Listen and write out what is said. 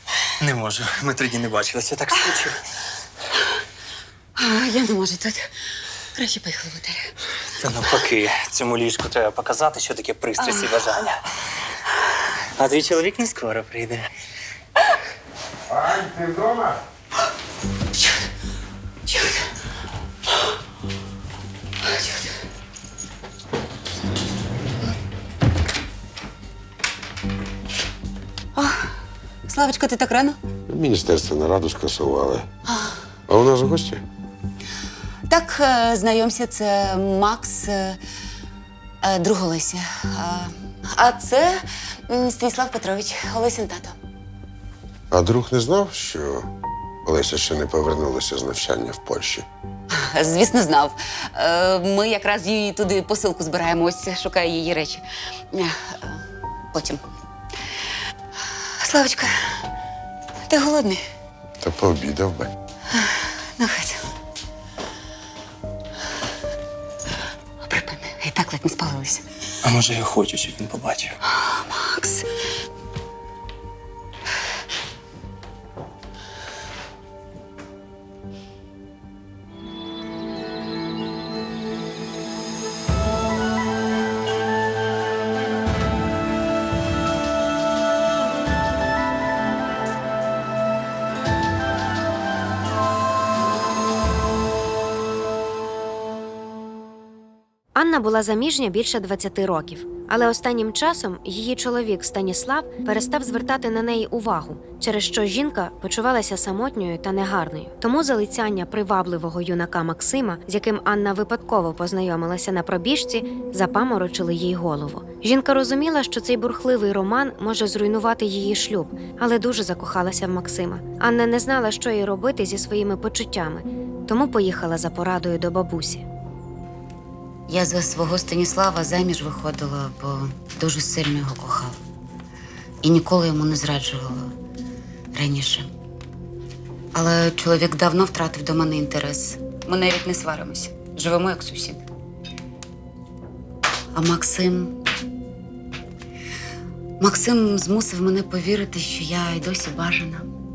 Не можу. Ми три дні не бачилися, так скучив. А, я не можу тут. Краще поїхали в готель. Та навпаки, цьому ліжку треба показати, що таке пристрасть і бажання. А твій чоловік не скоро прийде. Ань, ти вдома? Славочка, ти так рано? Міністерство нараду скасували. А у нас гості? Так, е, знайомся, це Макс, е, е, друг Олеся. А, а це м, Станіслав Петрович, Олесін тато. А друг не знав, що Олеся ще не повернулася з навчання в Польщі. Звісно, знав. Е, Ми якраз їй туди посилку збираємо, ось шукаю її речі. Е, е, Потім. Славочка, ти голодний? Та пообідав би. Ну, хай. Припини, і так ледь не спалилися. А може, я хочу, щоб він побачив. Анна була заміжня більше 20 років, але останнім часом її чоловік Станіслав перестав звертати на неї увагу, через що жінка почувалася самотньою та негарною. Тому залицяння привабливого юнака Максима, з яким Анна випадково познайомилася на пробіжці, запаморочили їй голову. Жінка розуміла, що цей бурхливий роман може зруйнувати її шлюб, але дуже закохалася в Максима. Анна не знала, що їй робити зі своїми почуттями, тому поїхала за порадою до бабусі. Я за свого Станіслава заміж виходила, бо дуже сильно його кохала. І ніколи йому не зраджувала раніше. Але чоловік давно втратив до мене інтерес. Ми навіть не сваримося. Живемо як сусіди. А Максим. Максим змусив мене повірити, що я й досі бажана.